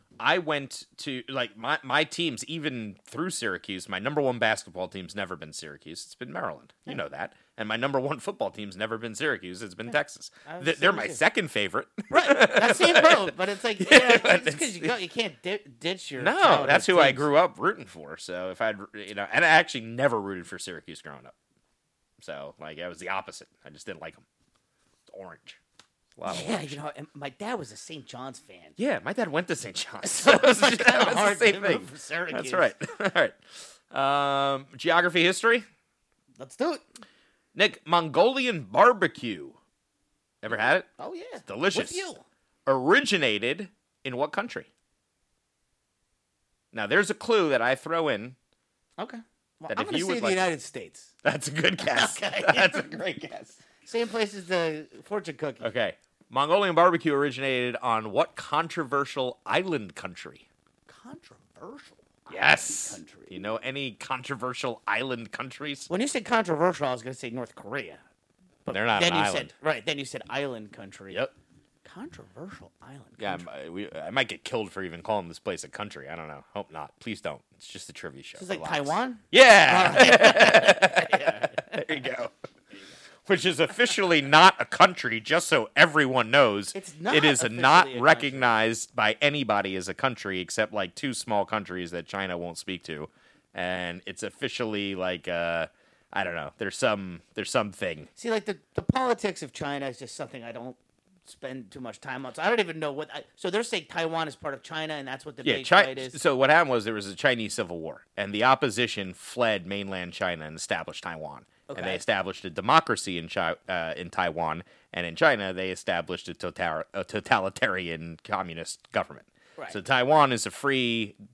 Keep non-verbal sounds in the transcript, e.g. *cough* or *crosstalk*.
I went to like my my teams even through Syracuse. My number one basketball team's never been Syracuse. It's been Maryland. You know that. And my number one football team's never been Syracuse. It's been Texas. was Th- the They're same my too. second favorite. Right, *laughs* that same boat, but it's like yeah, but because you, go- you can't di- ditch your. No, childhood that's who I teams. grew up rooting for. So if I'd, you know, and I actually never rooted for Syracuse growing up. So like I was the opposite. I just didn't like them. It's orange. A lot of Yeah, orange. you know, and my dad was a St. John's fan. *laughs* Yeah, my dad went to St. John's. So it was, *laughs* like that kinda was hard the to same root thing. for Syracuse. That's right. *laughs* All right. Um, geography, history. Let's do it. Nick, Mongolian barbecue. Ever had it? Oh yeah, it's delicious. With you, originated in what country? Now there's a clue that I throw in. okay? Well, That I'm if gonna you say would the like- United States, That's a good guess. *laughs* Okay. That's *laughs* a great guess. Uh, same place as the fortune cookie. Okay. Mongolian barbecue originated on what controversial island country? Controversial. Yes. country. Do you know any controversial island countries? When you said controversial, I was going to say North Korea. But They're not then an you island. Said, right. Then you said island country. Controversial island. Yeah, Country. I, we, I might get killed for even calling this place a country. I don't know. Hope not. Please don't. It's just a trivia show. It's like Relax. Taiwan. *laughs* Yeah. there you go. Which is officially not a country, just so everyone knows. It's not It is officially not a country. recognized by anybody as a country except like two small countries that China won't speak to, and it's officially like uh, I don't know. There's some there's something. See, like the, the politics of China is just something I don't spend too much time on. So I don't even know what. I, so they're saying Taiwan is part of China, and that's what the Yeah, big Chi- fight is. so what happened was there was a Chinese civil war, and the opposition fled mainland China and established Taiwan. And they Okay. established a democracy in Chi- uh, in Taiwan, and in China they established a, totar- a totalitarian communist government. Right. So Taiwan is a free,